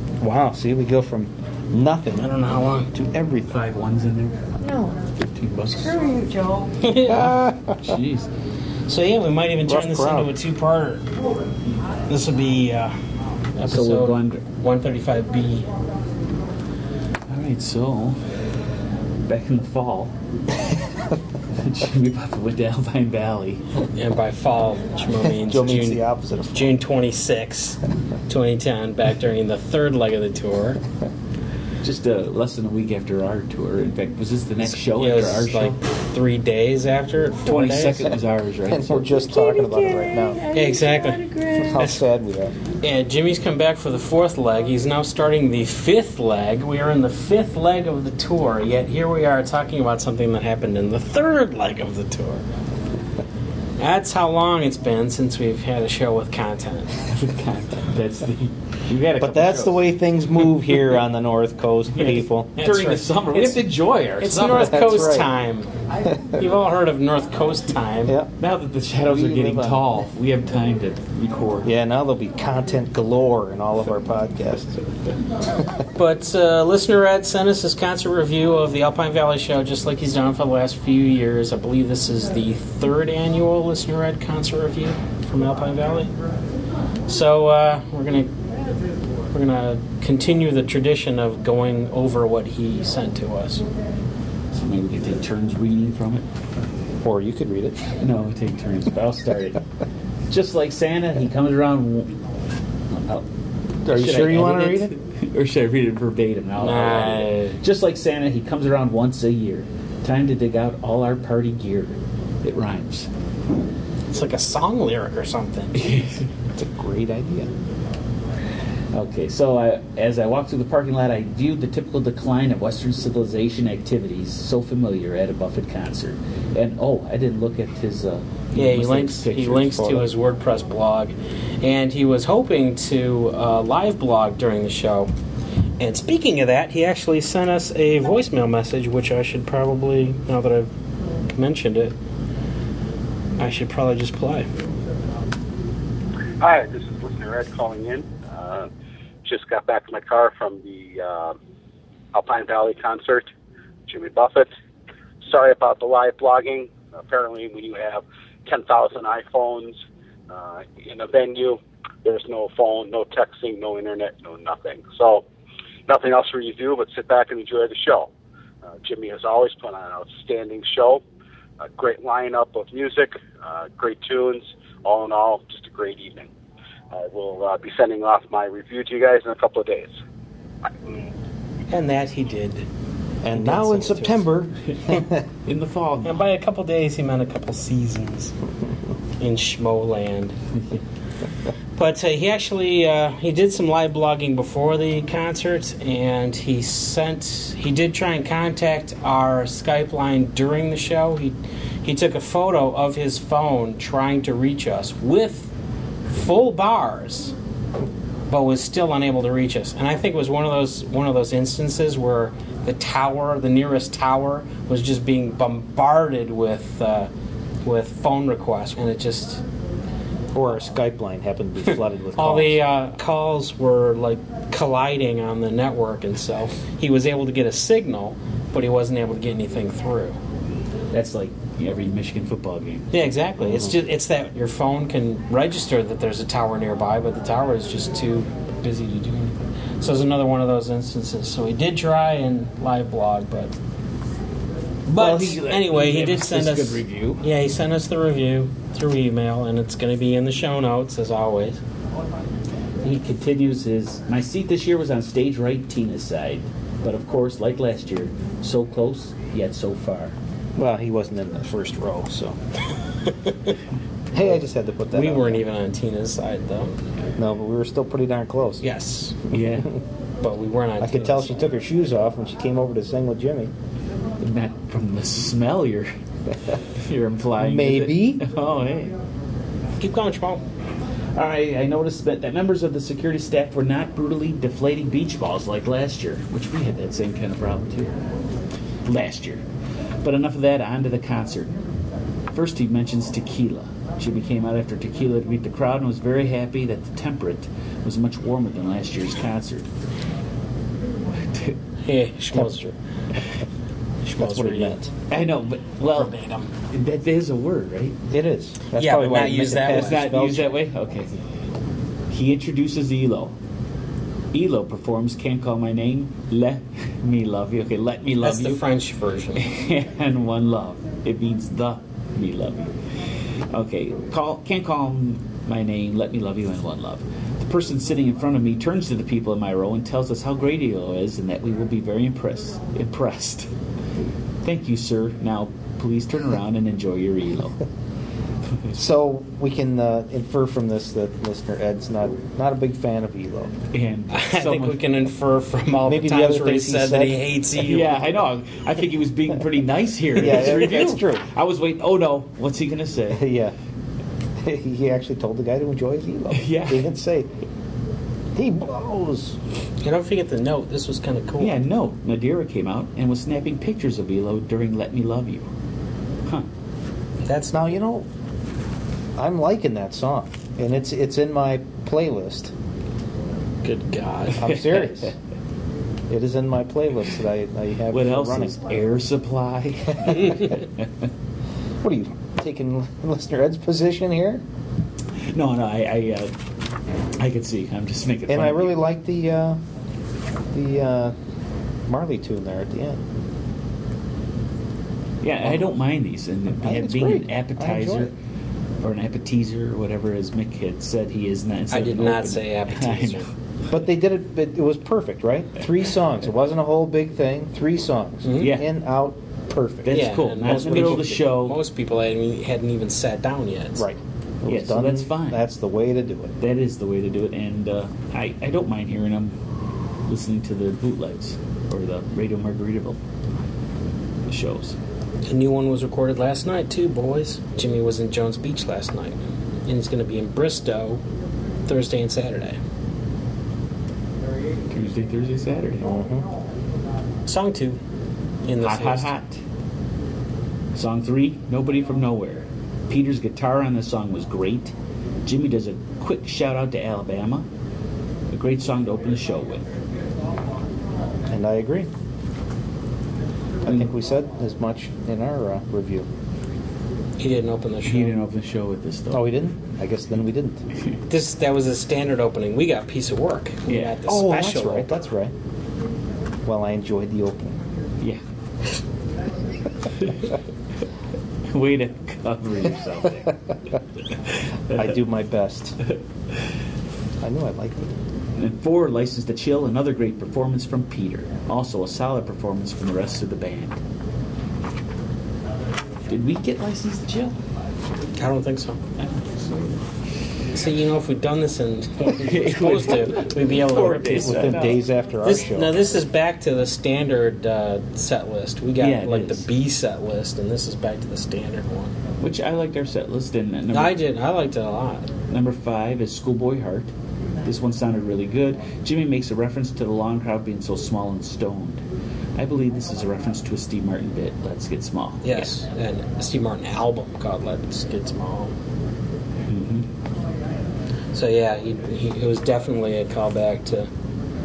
Wow, see, we go from nothing I don't know how long. to everything. Five ones in there. No. 15 buses. Screw you, Joel. Jeez. So yeah, we might even turn Rough this crowd. into a two-parter. This will be uh, So we're episode going to- 135B. All right, so back in the fall, Jimmy Buffett went to Alpine Valley. And by fall, Shmo means Joe means June, the opposite of June 26, 2010, back during the third leg of the tour. just uh, less than a week after our tour. In fact, was this the next show Yeah, it after was our like show? three days after. four Twenty days. second was ours, right? And we're just talking about it right now. Yeah, exactly. How sad we are. And Jimmy's come back for the fourth leg. He's now starting the fifth leg. We are in the fifth leg of the tour, yet here we are talking about something that happened in the third leg of the tour. That's how long it's been since we've had a show with content. God, that's the. We've had a couple But that's the shows. way things move here on the North Coast, Yes. people. That's during the right. summer. We It's- have to enjoy our It's summer. North that's Coast right. time. You've all heard of North Coast time. Yeah. Now that the shadows We are getting live on- tall, we have time to record. Yeah, now there'll be content galore in all of our podcasts. But uh, listener Ed sent us his concert review of the Alpine Valley Show, just like he's done for the last few years. I believe this is the third annual listener Ed concert review from Alpine Valley. So uh, we're gonna we're gonna continue the tradition of going over what he sent to us. So maybe we can take turns reading from it. Or you could read it. No, we take turns, but I'll start it. Just like Santa, he comes around. oh. Are Are you sure you want to read it? or should I read it verbatim? I'll- I'll read it. Nah. Just like Santa, he comes around once a year. Time to dig out all our party gear. It rhymes. It's like a song lyric or something. It's a great idea. Okay, so I, as I walked through the parking lot, I viewed the typical decline of Western civilization activities so familiar at a Buffett concert. And oh, I didn't look at his. Uh, Yeah, he his links he pictures, links to photos. his WordPress blog, and he was hoping to uh, live blog during the show. And speaking of that, he actually sent us a voicemail message, which I should probably now that I've mentioned it, I should probably just play. Hi, this is listener Ed calling in. Uh, just got back in my car from the uh, Alpine Valley concert, Jimmy Buffett. Sorry about the live blogging. Apparently, when you have 10,000 iPhones uh, in a venue, there's no phone, no texting, no internet, no nothing. So, nothing else for you to do but sit back and enjoy the show. Uh, Jimmy has always put on an outstanding show, a great lineup of music, uh, great tunes. All in all, just a great evening. I will uh, be sending off my review to you guys in a couple of days. And that he did. And now send it in to September, in the fog. And by a couple days, he meant a couple seasons in Schmoland. but uh, he actually uh, he did some live blogging before the concert, and he sent he did try and contact our Skype line during the show. He he took a photo of his phone trying to reach us with full bars but was still unable to reach us. And I think it was one of those one of those instances where the tower, the nearest tower, was just being bombarded with uh, with phone requests, and it just or our Skype line happened to be flooded with all calls. the uh, calls were like colliding on the network, and so he was able to get a signal, but he wasn't able to get anything through. That's like every Michigan football game. Yeah, exactly. It's just it's that your phone can register that there's a tower nearby, but the tower is just too busy to do anything. So it's another one of those instances. So he did try and live blog, but but Well, he- anyway, he he gave did us send this us good review. Yeah, he sent us the review through email, and it's going to be in the show notes as always. He continues his My seat this year was on stage right, Tina's side. But of course, like last year, so close, yet so far. well, he wasn't in the first row, so. hey, I just had to put that we out weren't there. even on Tina's side though. No, but we were still pretty darn close. Yes, Yeah. but we weren't on. I could Tina's tell side. she took her shoes off when she came over to sing with Jimmy. Not from the smell you're, you're implying. Maybe. Oh, hey. Keep going, Jamal. All right, I noticed that, that members of the security staff were not brutally deflating beach balls like last year, which we had that same kind of problem too. Last year. But enough of that, on to the concert. First, he mentions Tequila. She became out after Tequila to meet the crowd and was very happy that the temperate was much warmer than last year's concert. Yeah, Schmozer. That's what it meant. I know, but, well, Verbatim. that is a word, right? It is. That's Yeah, probably but why not it used meant that it. way. That's not Spelled used that way? Okay. He introduces Elo. Elo performs Can't Call My Name, Let Me Love You. Okay, Let Me Love That's You. the French version. and one love. It means the me love you. Okay, call can't call my name. Let me love you and one love. The person sitting in front of me turns to the people in my row and tells us how great Elo is and that we will be very impressed. Impressed. Thank you, sir. Now please turn around and enjoy your Elo. So we can uh, infer from this that listener Ed's not not a big fan of Elo. And I think someone- we can infer from all Maybe the the times other where he things he said that he said. hates you. Yeah, I know. I think he was being pretty nice here. in Yeah, his that- review. that's true. I was waiting. Oh no, what's he gonna say? yeah. he actually told the guy to enjoy his Elo. Yeah. He didn't say he blows. And don't forget the note. This was kind of cool. Yeah, no. Nadira came out and was snapping pictures of Elo during Let Me Love You. Huh. That's now you know. I'm liking that song, and it's it's in my playlist. Good God. I'm serious. it is in my playlist that I, I have. What for else running. is air supply? What are you taking, listener Ed's position here? no, no, I I, uh, I could see. I'm just making And fun I of really you. like the uh, the uh, Marley tune there at the end. Yeah, I don't mind these. And I think it's being an great. I enjoy appetizer it. or an appetizer or whatever, as Mick had said, he is not. instead I of did an not opener. say I appetizer. know. But they did it. But it was perfect, right? Three songs. It wasn't a whole big thing. Three songs. Mhm. Yeah. In out perfect. Mm-hmm. That's Yeah, cool. and Not in most the middle of the people- show. Most people hadn't, e- hadn't even sat down yet. right. It was Yeah, so that's fine. That's the way to do it. That is the way to do it, and uh, I, I don't mind hearing them listening to the bootlegs or the Radio Margaritaville shows. A new one was recorded last night, too, boys. Jimmy was in Jones Beach last night. And he's going to be in Bristow Thursday and Saturday. Tuesday, Thursday, Saturday. Mm-hmm. Song two. In this Hot, hot, list. hot. Song three, Nobody from Nowhere. Peter's guitar on the song was great. Jimmy does a quick shout out to Alabama. A great song to open the show with. And I agree. Mm. I think we said as much in our uh, review. He didn't open the show. He didn't open the show with this though. Oh, we didn't. I guess then we didn't. This that was a standard opening. We got piece of work. We Yeah. got the Oh, that's special. right. That's right. Well, I enjoyed the opening. Yeah. Way to cover yourself there. I do my best. I knew I liked it. And four, License to Chill, another great performance from Peter. Also a solid performance from the rest of the band. Did we get License to Chill? I don't think so. See, you know, if we'd done this and we're supposed to, we'd be able to rip days. this. Yeah, Within no. days after our This, show. now this is back to the standard uh, set list. We got Yeah, it like is. the B set list, and this is back to the standard one. Which I liked our set list. And number, I did. I liked it a lot. number five is Schoolboy Heart. This one sounded really good. Jimmy makes a reference to the lawn crowd being so small and stoned. I believe this is a reference to a Steve Martin bit, Let's Get Small. Yes, and Steve Martin album. God, let's get small. So yeah, he, he, it was definitely a callback to.